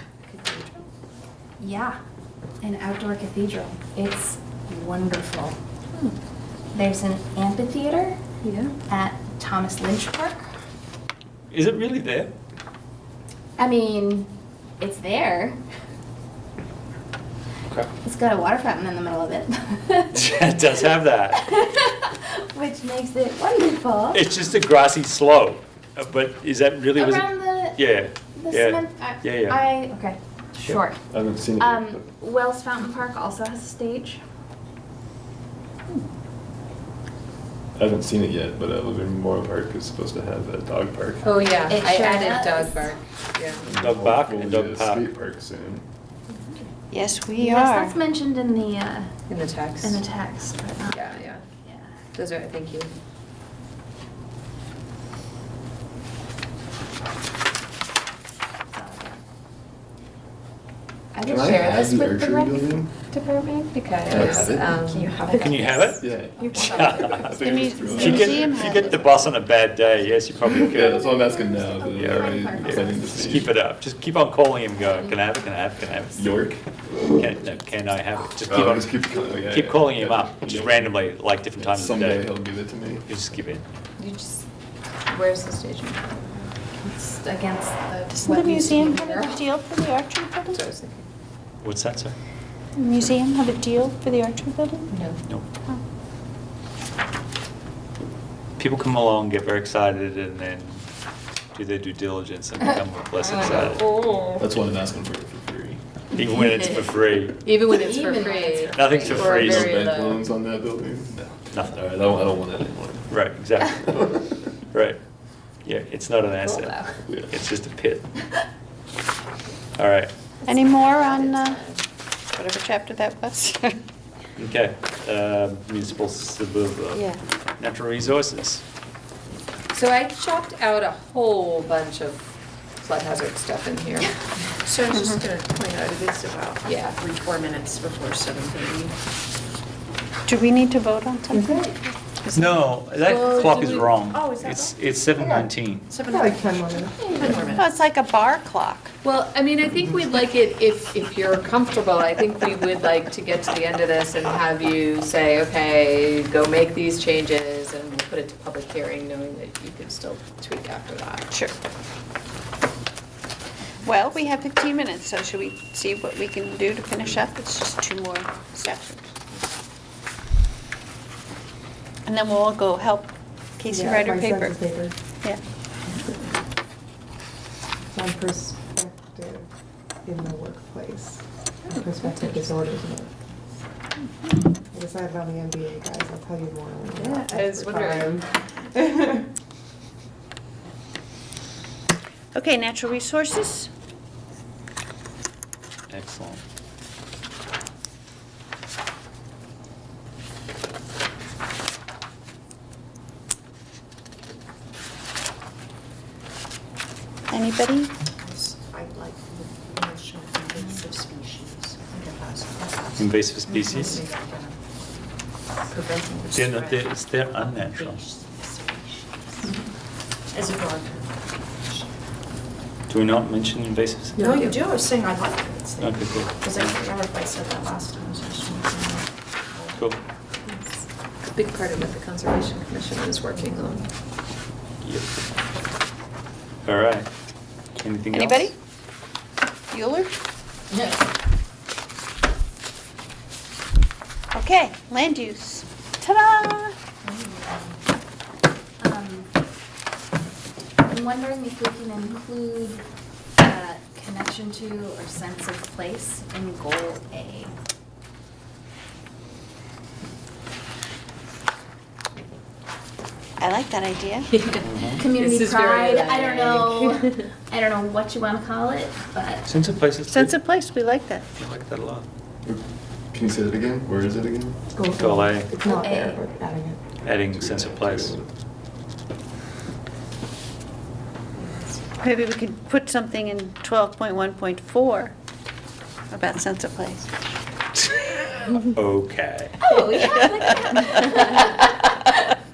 Cathedral? Yeah, an outdoor cathedral. It's wonderful. Hmm. There's an amphitheater Yeah. at Thomas Lynch Park. Is it really there? I mean, it's there. Okay. It's got a water fountain in the middle of it. It does have that. Which makes it wonderful. It's just a grassy slope, uh, but is that really? was it- Around the, Yeah, the yeah, cement. I, yeah, yeah. I, okay, sure. I haven't seen it yet, Um, Wells Fountain Park also has a stage. but- I haven't seen it yet, but uh, Living Memorial Park is supposed to have a dog park. Oh, yeah, It I sure added does. dog bark, yeah. Dog park and Hopefully dog a park. Skate park soon. Yes, we Yes, are. that's mentioned in the, uh, In the text. in the uh. text, but not. Yeah, yeah. Yeah. Those are, thank you. I Can did I share have this the with the archery rec building? department Can I Because, have it? um. Can you have it? Can you have it? Yeah. You can. I think I just threw The it If you get, out there. museum if you has get it. the bus on a bad day, yes, you probably Yeah, could. that's what I'm asking now, but I already decided to Just see. keep it up. Just keep on calling him, going, can I have it, can I have it, can I have it? York? Can, no, can I have it? Just keep Oh, on, just keep calling- yeah, keep yeah. calling him Yeah. up, just randomly, like different times of the Someday day. he'll You give it to me. just give in. You just, where's the station? It's against the. Doesn't what the used to be museum the mural. have a deal for the archery building? That's what I was thinking. What's that, sir? The museum have a deal for the archery building? No. No. Oh. People come along, get very excited, and then do their due diligence and become Oh, less excited. Oh. That's what I'm asking for, for free. Even when it's for free. Even when it's for Even when it's free. for Nothing's for Or free. No very bank low. loans on that building? No. Nothing. All right, I don't, I don't want it anymore. Right, exactly. Right. Yeah, it's not an asset. though. Yeah. It's just a pit. All right. Any more on uh, whatever chapter that was? Okay. Um, Municipal suburb. Yeah. Natural resources. So I chopped out a whole bunch of flood hazard stuff in here. So I was just gonna point out, it is about Yeah. three, four minutes before seven thirty. Do we need to vote on something? No, that clock is wrong. oh, is that It's, it's seven nineteen. Seven more minutes. Ten more Oh, minutes. it's like a bar clock. Well, I mean, I think we'd like it, if, if you're comfortable, I think we would like to get to the end of this and have you say, okay, go make these changes, and we'll put it to public hearing, knowing that you can still tweak after that. Sure. Well, we have 15 minutes, so should we see what we can do to finish up? It's just two more steps. And then we'll all go help Casey Yeah, write her my paper. son's paper. Yeah. On perspective in the workplace, perspective disorders in the workplace. I decided on the MBA, guys, I'll tell you more. when we're Yeah, up I was for wondering. time. Okay, natural resources. Excellent. Anybody? I like the notion of invasive species. I think that's- Invasive species. Preventing the They're not- spread they're- it's- they're of unnatural. invasive species. As a gardener. Do we not mention invasive? species? No, you do, I was saying I like it. It's the- Okay, cool. Because I can't remember if I said that last time. so I just wanted to know. Cool. A big part of what the Conservation Commission is working on. Yep. All right. Anything else? Anybody? Bueller? Okay, land use. Ta-da! Um, I'm wondering if we can include uh, connection to or sense of place in goal A. I like that idea. Community This is very pride, I don't vague. know, I don't know what you want to call it, but Sense of place is. Sense of place, we like that. I like that a lot. Can you say that again? Where is it again? Goal Goal A. It's not there, Goal A. but adding it. Adding sense of place. Maybe we could put something in 12.1.4 about sense of place. Okay. Oh, yeah, I like